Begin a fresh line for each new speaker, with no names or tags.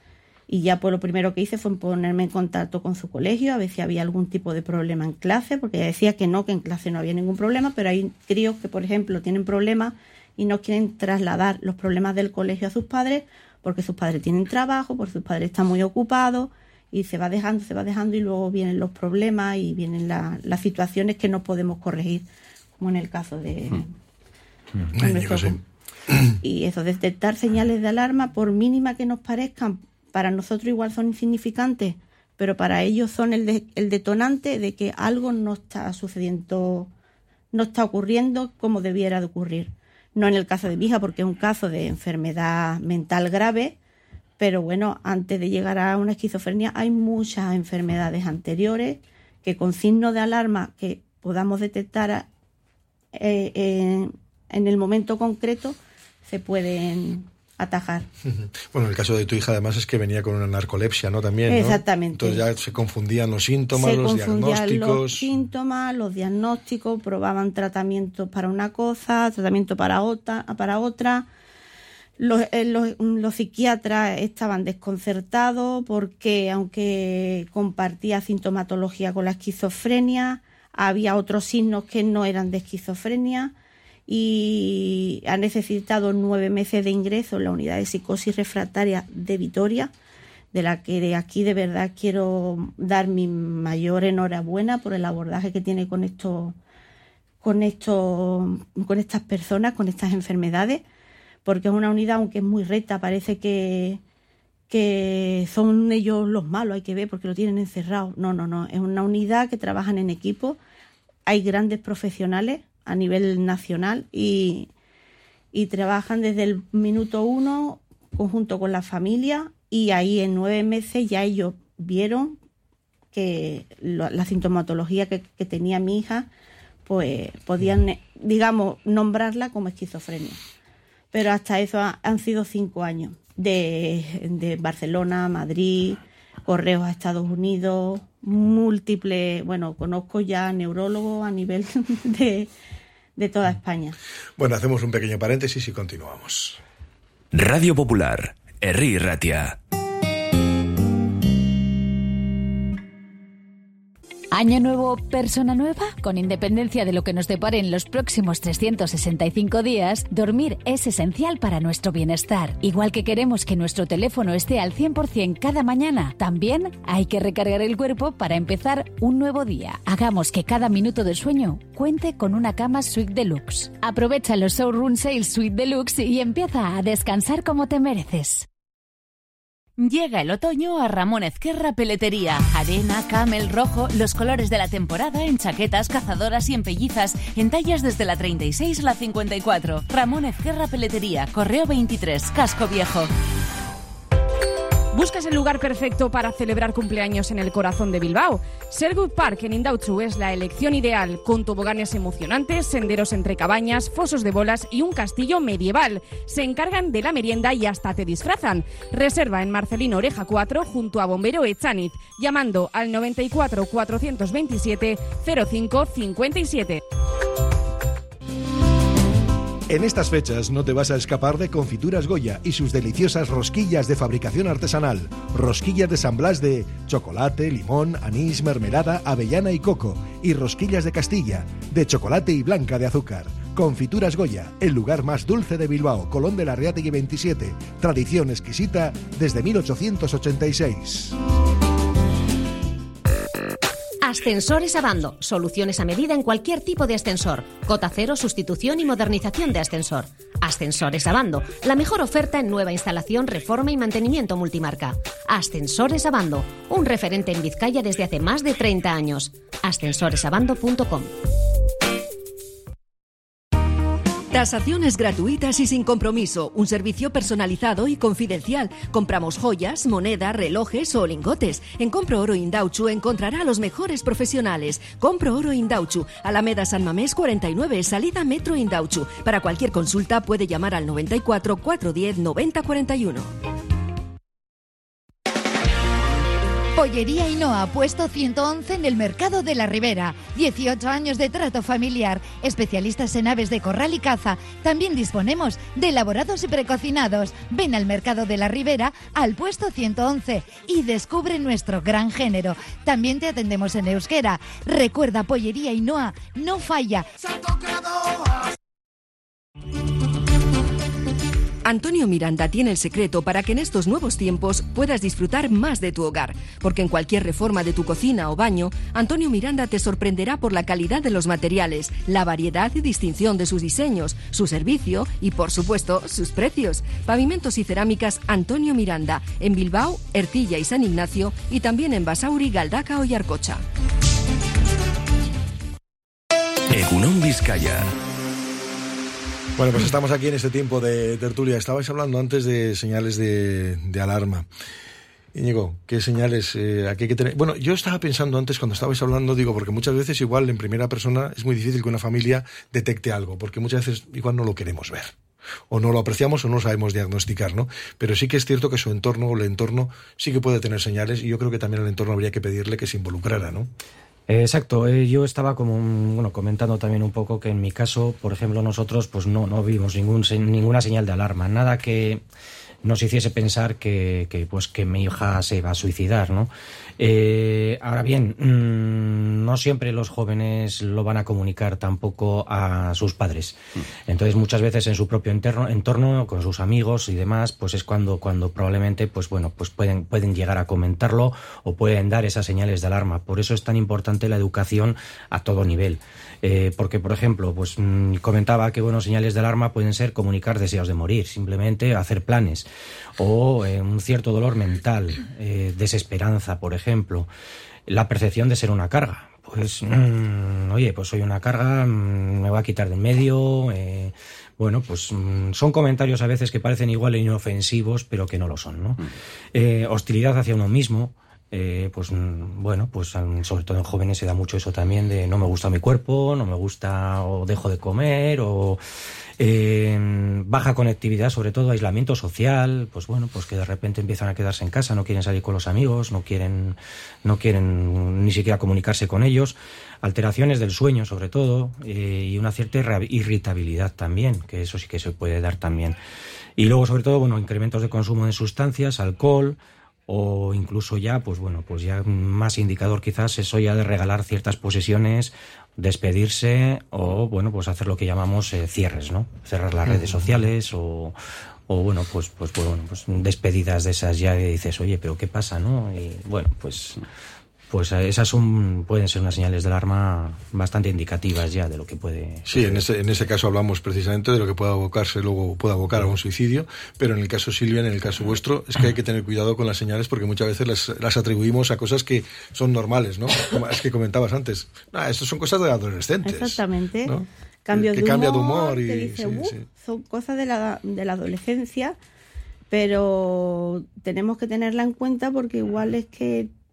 y ya pues lo primero que hice fue ponerme en contacto con su colegio, a ver si había algún tipo de problema en clase, porque ella decía que no, que en clase no había ningún problema, pero hay críos que, por ejemplo, tienen problemas y no quieren trasladar los problemas del colegio a sus padres porque sus padres tienen trabajo, porque sus padres están muy ocupados y se va dejando, se va dejando y luego vienen los problemas y vienen la, las situaciones que no podemos corregir, como en el caso de...
Mm. Mm.
Y eso, detectar señales de alarma, por mínima que nos parezcan, para nosotros igual son insignificantes, pero para ellos son el, de, el detonante de que algo no está sucediendo, no está ocurriendo como debiera de ocurrir. No en el caso de mi hija, porque es un caso de enfermedad mental grave, pero bueno, antes de llegar a una esquizofrenia hay muchas enfermedades anteriores que con signos de alarma que podamos detectar eh, en, en el momento concreto se pueden atajar.
Bueno, el caso de tu hija además es que venía con una narcolepsia, ¿no? También. ¿no?
Exactamente.
Entonces ya se confundían los síntomas,
se
los diagnósticos.
los síntomas, los diagnósticos, probaban tratamientos para una cosa, tratamiento para otra, para otra. Los, eh, los- los psiquiatras estaban desconcertados porque aunque compartía sintomatología con la esquizofrenia, había otros signos que no eran de esquizofrenia y ha necesitado nueve meses de ingreso en la unidad de psicosis refractaria de Vitoria, de la que de aquí de verdad quiero dar mi mayor enhorabuena por el abordaje que tiene con estos con estos con estas personas, con estas enfermedades, porque es una unidad aunque es muy recta, parece que que son ellos los malos, hay que ver porque lo tienen encerrado. No, no, no, es una unidad que trabajan en equipo. Hay grandes profesionales a nivel nacional y, y trabajan desde el minuto uno conjunto con la familia y ahí en nueve meses ya ellos vieron que lo- la sintomatología que, que tenía mi hija pues podían, digamos, nombrarla como esquizofrenia. Pero hasta eso ha- han sido cinco años de, de Barcelona, Madrid, correos a Estados Unidos, múltiples, bueno, conozco ya neurólogos a nivel de, de toda España.
Bueno, hacemos un pequeño paréntesis y continuamos.
Radio Popular, Herri Ratia.
Año nuevo, persona nueva. Con independencia de lo que nos depare en los próximos 365 días, dormir es esencial para nuestro bienestar. Igual que queremos que nuestro teléfono esté al 100% cada mañana, también hay que recargar el cuerpo para empezar un nuevo día. Hagamos que cada minuto de sueño cuente con una cama Suite Deluxe. Aprovecha los Showroom Sales Suite Deluxe y empieza a descansar como te mereces.
Llega el otoño a Ramón Ezquerra Peletería. Arena, camel, rojo, los colores de la temporada en chaquetas, cazadoras y en pellizas, en tallas desde la 36 a la 54. Ramón Ezquerra Peletería, Correo 23, Casco Viejo.
¿Buscas el lugar perfecto para celebrar cumpleaños en el corazón de Bilbao? Sergut Park en Indauchu es la elección ideal, con toboganes emocionantes, senderos entre cabañas, fosos de bolas y un castillo medieval. Se encargan de la merienda y hasta te disfrazan. Reserva en Marcelino Oreja 4 junto a Bombero Echaniz, llamando al 94 427 05 57.
En estas fechas no te vas a escapar de Confituras Goya y sus deliciosas rosquillas de fabricación artesanal. Rosquillas de San Blas de chocolate, limón, anís, mermelada, avellana y coco. Y rosquillas de Castilla, de chocolate y blanca de azúcar. Confituras Goya, el lugar más dulce de Bilbao, Colón de la Reategui 27. Tradición exquisita desde 1886.
Ascensores Abando. Soluciones a medida en cualquier tipo de ascensor. Cota cero, sustitución y modernización de ascensor. Ascensores Abando. La mejor oferta en nueva instalación, reforma y mantenimiento multimarca. Ascensores Abando. Un referente en Vizcaya desde hace más de 30 años. Ascensoresabando.com.
Tasaciones gratuitas y sin compromiso. Un servicio personalizado y confidencial. Compramos joyas, moneda, relojes o lingotes. En Compro Oro Indauchu encontrará a los mejores profesionales. Compro Oro Indauchu. Alameda San Mamés 49, salida Metro Indauchu. Para cualquier consulta puede llamar al 94 410 90
Pollería Ainhoa, puesto 111 en el mercado de la Ribera. 18 años de trato familiar. Especialistas en aves de corral y caza. También disponemos de elaborados y precocinados. Ven al mercado de la Ribera, al puesto 111 y descubre nuestro gran género. También te atendemos en euskera. Recuerda, Pollería Ainhoa, no falla.
Antonio Miranda tiene el secreto para que en estos nuevos tiempos puedas disfrutar más de tu hogar, porque en cualquier reforma de tu cocina o baño, Antonio Miranda te sorprenderá por la calidad de los materiales, la variedad y distinción de sus diseños, su servicio y, por supuesto, sus precios. Pavimentos y cerámicas Antonio Miranda, en Bilbao, Ercilla y San Ignacio, y también en Basauri, Galdaca o Yarcocha.
Egunon Vizcaya.
Bueno, pues estamos aquí en este tiempo de tertulia. Estabais hablando antes de señales de, alarma. Íñigo, ¿qué señales eh, aquí hay que tener? Bueno, yo estaba pensando antes cuando estabais hablando, digo, porque muchas veces igual en primera persona es muy difícil que una familia detecte algo, porque muchas veces igual no lo queremos ver. O no lo apreciamos o no sabemos diagnosticar, ¿no? Pero sí que es cierto que su entorno o el entorno sí que puede tener señales y yo creo que también al entorno habría que pedirle que se involucrara, ¿no?
Exacto, eh, yo estaba como bueno comentando también un poco que en mi caso, por ejemplo, nosotros pues no no vimos ningún ninguna señal de alarma, nada que nos hiciese pensar que, que, pues que mi hija se va a suicidar, ¿no? Eh, ahora bien, mmm, no siempre los jóvenes lo van a comunicar tampoco a sus padres. Entonces, muchas veces en su propio entorno, entorno con sus amigos y demás, pues es cuando, cuando probablemente, pues bueno, pues pueden, pueden llegar a comentarlo o pueden dar esas señales de alarma. Por eso es tan importante la educación a todo nivel. Eh, porque, por ejemplo, pues mmm, comentaba que bueno, señales de alarma pueden ser comunicar deseos de morir, simplemente hacer planes, o eh, un cierto dolor mental, eh, desesperanza, por ejemplo, la percepción de ser una carga. Pues, mmm, oye, pues soy una carga, mmm, me va a quitar de en medio. Bueno, pues mmm, son comentarios a veces que parecen igual e inofensivos, pero que no lo son, ¿no? Hostilidad hacia uno mismo. Eh, pues bueno, pues sobre todo en jóvenes se da mucho eso también de no me gusta mi cuerpo, no me gusta o dejo de comer o eh, baja conectividad, sobre todo aislamiento social, pues bueno, pues que de repente empiezan a quedarse en casa, no quieren salir con los amigos, no quieren, no quieren ni siquiera comunicarse con ellos, alteraciones del sueño sobre todo eh, y una cierta irritabilidad también, que eso sí que se puede dar también. Y luego sobre todo, bueno, incrementos de consumo de sustancias, alcohol, o incluso ya, pues bueno, pues ya más indicador quizás eso ya de regalar ciertas posesiones, despedirse o bueno, pues hacer lo que llamamos eh, cierres, ¿no? Cerrar las redes sociales o, o bueno, pues, pues, pues, bueno, pues despedidas de esas ya y dices, oye, pero ¿qué pasa, no? Y bueno, pues pues esas son, pueden ser unas señales de alarma bastante indicativas ya de lo que puede.
Sí, en ese, en ese caso hablamos precisamente de lo que puede abocarse, luego puede abocar a un suicidio, pero en el caso Silvia, en el caso vuestro, es que hay que tener cuidado con las señales porque muchas veces las, las atribuimos a cosas que son normales, ¿no? Como es que comentabas antes, no, esto son cosas de adolescentes.
Exactamente.
¿no?
Cambio
que
de
cambia de
humor,
humor y
que dice,
sí,
"Uh,
sí.
son cosas de la, de la adolescencia, pero tenemos que tenerla en cuenta porque igual es que